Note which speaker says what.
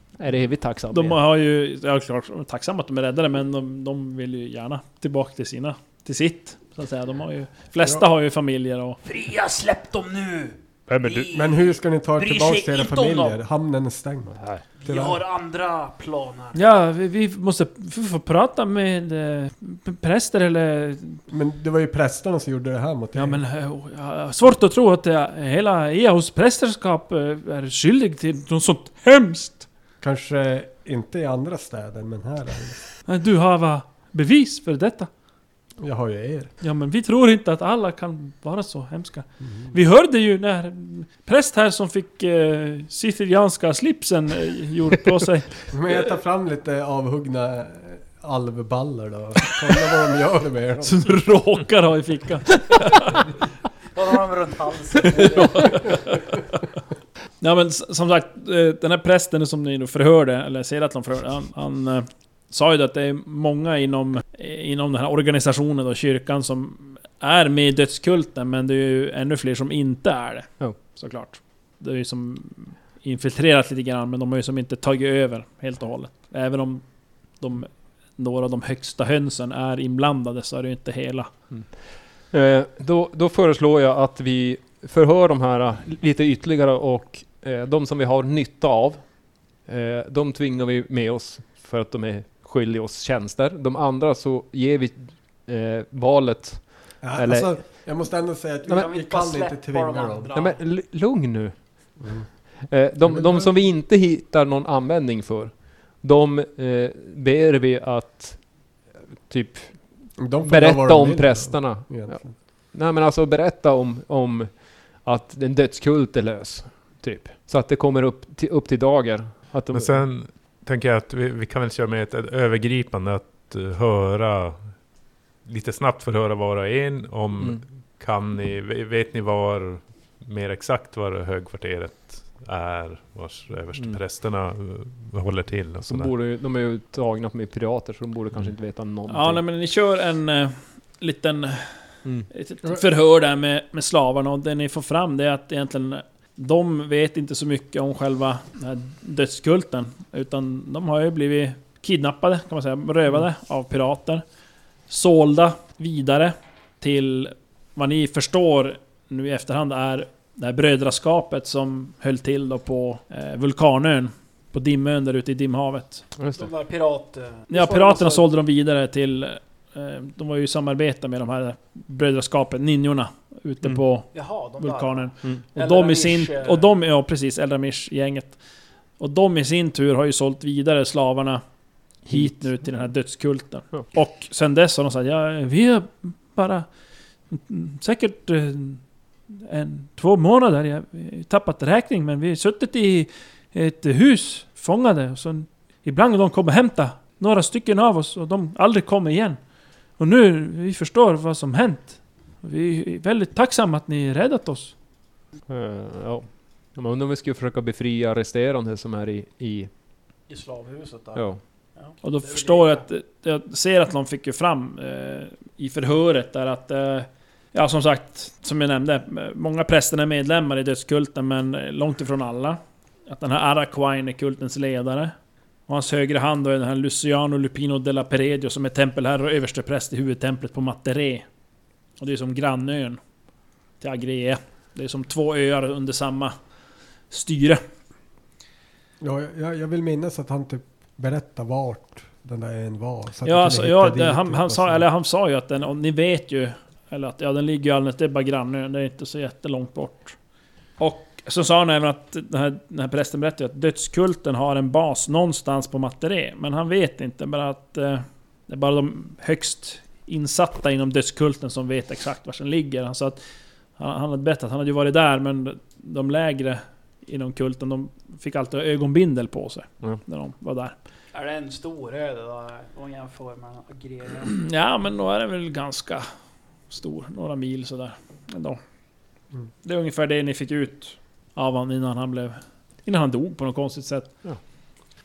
Speaker 1: Är det evigt tacksam?
Speaker 2: De
Speaker 1: igen.
Speaker 2: har ju... Ja, klart, de är tacksamma att de är räddade, men de, de vill ju gärna tillbaka till sina... Till sitt, så att säga. De har ju... Flesta har ju familjer och...
Speaker 3: Fria, släpp dem nu!
Speaker 4: vem är du?
Speaker 3: Vi,
Speaker 5: Men hur ska ni ta er
Speaker 3: Bryr
Speaker 5: tillbaka
Speaker 3: sig
Speaker 5: till era
Speaker 3: inte om dem.
Speaker 5: familjer? Hamnen är stängd.
Speaker 3: vi har andra planer.
Speaker 2: Ja, vi, vi måste... Vi får prata med eh, präster eller...
Speaker 5: Men det var ju prästerna som gjorde det här mot er.
Speaker 2: Ja men... eh, oh, svårt att tro att eh, hela Eos prästerskap eh, är skyldig till något sånt hemskt.
Speaker 5: Kanske inte i andra städer, men här är det.
Speaker 2: Du har va bevis för detta?
Speaker 5: Jag har ju er.
Speaker 2: Ja men vi tror inte att alla kan vara så hemska. Vi hörde ju när präst här som fick eh, sicilianska slipsen eh, gjort på sig.
Speaker 5: Men jag tar fram lite avhuggna alvballar då. Kolla vad de gör med dem.
Speaker 2: som råkar ha i fickan.
Speaker 3: Då har de runt halsen.
Speaker 2: Ja men s- som sagt, eh, den här prästen som ni då förhörde, eller ser att de förhörde, han, han eh, sa ju det att det är många inom, eh, inom den här organisationen och kyrkan som är med i dödskulten, men det är ju ännu fler som inte är det.
Speaker 1: Ja.
Speaker 2: Såklart. Det är ju som infiltrerat lite grann, men de har ju som inte tagit över helt och hållet. Även om de, några av de högsta hönsen är inblandade så är det ju inte hela.
Speaker 1: Eh, då, då föreslår jag att vi förhör de här eh, lite ytterligare och eh, de som vi har nytta av, eh, de tvingar vi med oss för att de är skyldiga oss tjänster. De andra så ger vi eh, valet.
Speaker 5: Ja,
Speaker 1: Eller-
Speaker 5: alltså, jag måste ändå säga att vi,
Speaker 1: Nej, men-
Speaker 5: vi, kan inte tvinga dem.
Speaker 1: Nej, men l- lugn nu.
Speaker 5: Mm.
Speaker 1: Eh, de, de som vi inte hittar någon användning för, de eh, ber vi att eh, typ
Speaker 5: De får göra vad
Speaker 1: berätta
Speaker 5: de
Speaker 1: om
Speaker 5: vill,
Speaker 1: prästerna.
Speaker 5: då, egentligen.
Speaker 1: Nej men alltså berätta om, om att en dödskult är lös. Typ. Så att det kommer upp till, upp till dagar. Att de,
Speaker 6: Men sen tänker jag att vi, vi kan väl köra med ett, ett övergripande att eh, höra lite snabbt förhöra var och en om
Speaker 1: Mm.
Speaker 6: kan ni, ve- vet ni var mer exakt var högkvarteret är, vars
Speaker 1: Mm.
Speaker 6: översteprästerna eh, håller till och
Speaker 1: så
Speaker 6: sådär.
Speaker 1: borde, ju- de är ju tagna med pirater så de borde kanske inte veta någonting.
Speaker 2: Ja, nej, men ni kör en eh, liten
Speaker 1: Mm.
Speaker 2: ett litet förhör där med, med slavarna och det ni får fram det är att egentligen eh, de vet inte så mycket om själva den här dödskulten. Utan de har ju blivit kidnappade, kan man säga, rövade
Speaker 1: Mm.
Speaker 2: av pirater. Sålda vidare till vad ni förstår nu i efterhand är det här brödraskapet som höll till då på eh, vulkanön. På dimön där ute i dimhavet.
Speaker 1: Just det.
Speaker 3: De där pirat... eh,
Speaker 2: Ja,
Speaker 3: så-
Speaker 2: piraterna
Speaker 3: så-
Speaker 2: sålde dem vidare till... eh, De var ju i samarbete med de här brödraskapen, ninjorna, ute
Speaker 1: Mm.
Speaker 2: på
Speaker 3: Jaha, de där.
Speaker 2: vulkanen.
Speaker 1: Mm.
Speaker 2: Och de i
Speaker 3: Eldramish,
Speaker 2: sin...
Speaker 3: eh.
Speaker 2: Och de, ja precis, Eldramish-gänget. Och de i sin tur har ju sålt vidare slavarna hit nu till den här dödskulten.
Speaker 1: Ja.
Speaker 2: Och sen dess har de sagt ja, vi är bara... mm, Säkert eh, en, två månader, jag har tappat räkning, men vi har suttit i ett hus fångade. Och så ibland de kommer hämta några stycken av oss och de aldrig kommer igen. Och nu, vi förstår vad som hänt. Vi är väldigt tacksamma att ni räddat oss.
Speaker 1: Eh, ja. Jag undrar om vi skulle försöka befria resterande som är i... i
Speaker 3: I slavhuset där.
Speaker 1: ja.
Speaker 2: Och då förstår jag att, jag ser att någon fick ju fram eh, i förhöret där att... Eh, ja som sagt, som jag nämnde, många präster är medlemmar i dödskulten men eh, långt ifrån alla. Att den här Araquain är kultens ledare. Och hans högra hand då är den här Luciano Lupino della Peredio som är tempelherre och överstepräst i huvudtemplet på Matteré. Och det är som grannön till Agrie. Det är som två öar under samma styre.
Speaker 5: Ja, jag- jag, jag vill minnas att han typ berättade vart den där ön var. Så att vi
Speaker 2: Ja,
Speaker 5: kunde
Speaker 2: alltså,
Speaker 5: hitta
Speaker 2: ja
Speaker 5: dit,
Speaker 2: det, han,
Speaker 5: typ,
Speaker 2: han,
Speaker 5: och
Speaker 2: sa,
Speaker 5: så.
Speaker 2: eller han sa ju att den, och ni vet ju... Eller att ja, den ligger ju alldeles, det är bara grannen, det är inte så jättelångt bort. Och så sa han även att den här, den här prästen berättade ju att dödskulten har en bas någonstans på Matteré. Men han vet inte, bara att... Eh, det är bara de högst insatta inom dödskulten som vet exakt var den ligger. Han sa att... Han, han hade berättat att han hade ju varit där, men de lägre inom kulten, de fick alltid ögonbindel på sig.
Speaker 1: Ja.
Speaker 2: När de var där.
Speaker 3: Är det en stor ö det då? Om man jämför med Agria.
Speaker 2: Ja, men då är den väl ganska stor. Några mil sådär. Ändå.
Speaker 5: Mm.
Speaker 2: Det är ungefär det ni fick ut av honom innan han blev... Innan han dog på något konstigt sätt.
Speaker 1: Ja.